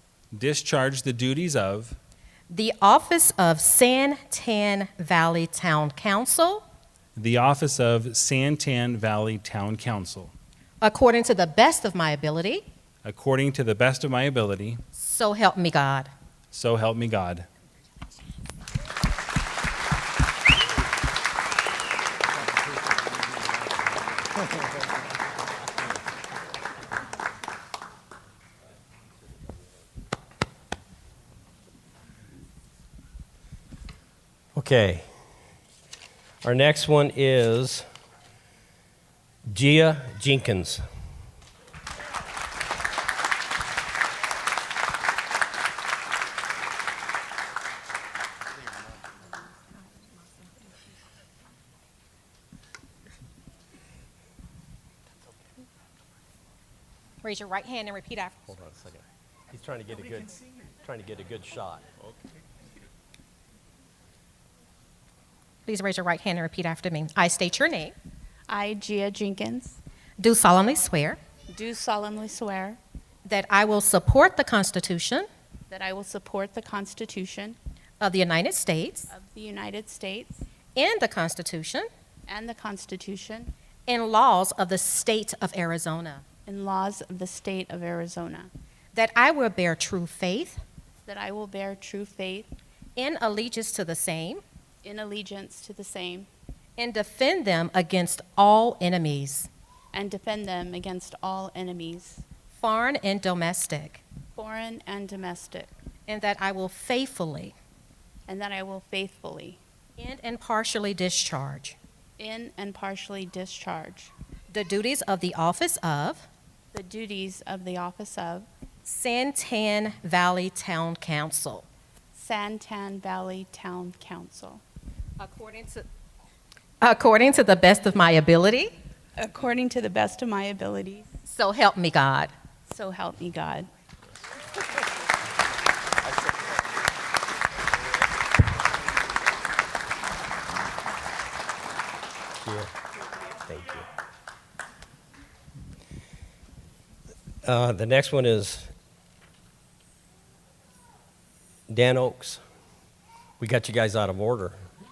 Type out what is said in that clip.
discharge the duties of the office of San Tan Valley Town Council the office of Santan Valley Town Council according to the best of my ability. according to the best of my ability, So help me God. so help me God. Okay. Our next one is Gia Jenkins. Raise your right hand and repeat after. Hold on a second. He's trying to get a good, trying to get a good shot. Please raise your right hand and repeat after me. I state your name. I, Gia Jenkins, Do solemnly swear do solemnly swear that I will support the Constitution that I will support the Constitution of the United States of the United States and the Constitution and the Constitution and laws of the state of Arizona, and laws of the State of Arizona, that I will bear true faith that I will bear true faith and allegiance to the same in allegiance to the same and defend them against all enemies, and defend them against all enemies, foreign and domestic, foreign and domestic, and that I will faithfully and that I will faithfully, and impartially discharge in and partially discharge the duties of the office of the duties of the office of Santan Valley Town Council Santan Valley Town Council, according to according to the best of my ability. according to the best of my abilities, So help me God. so help me God. Yeah. Thank you. Uh, the next one is Dan Oaks. We got you guys out of order.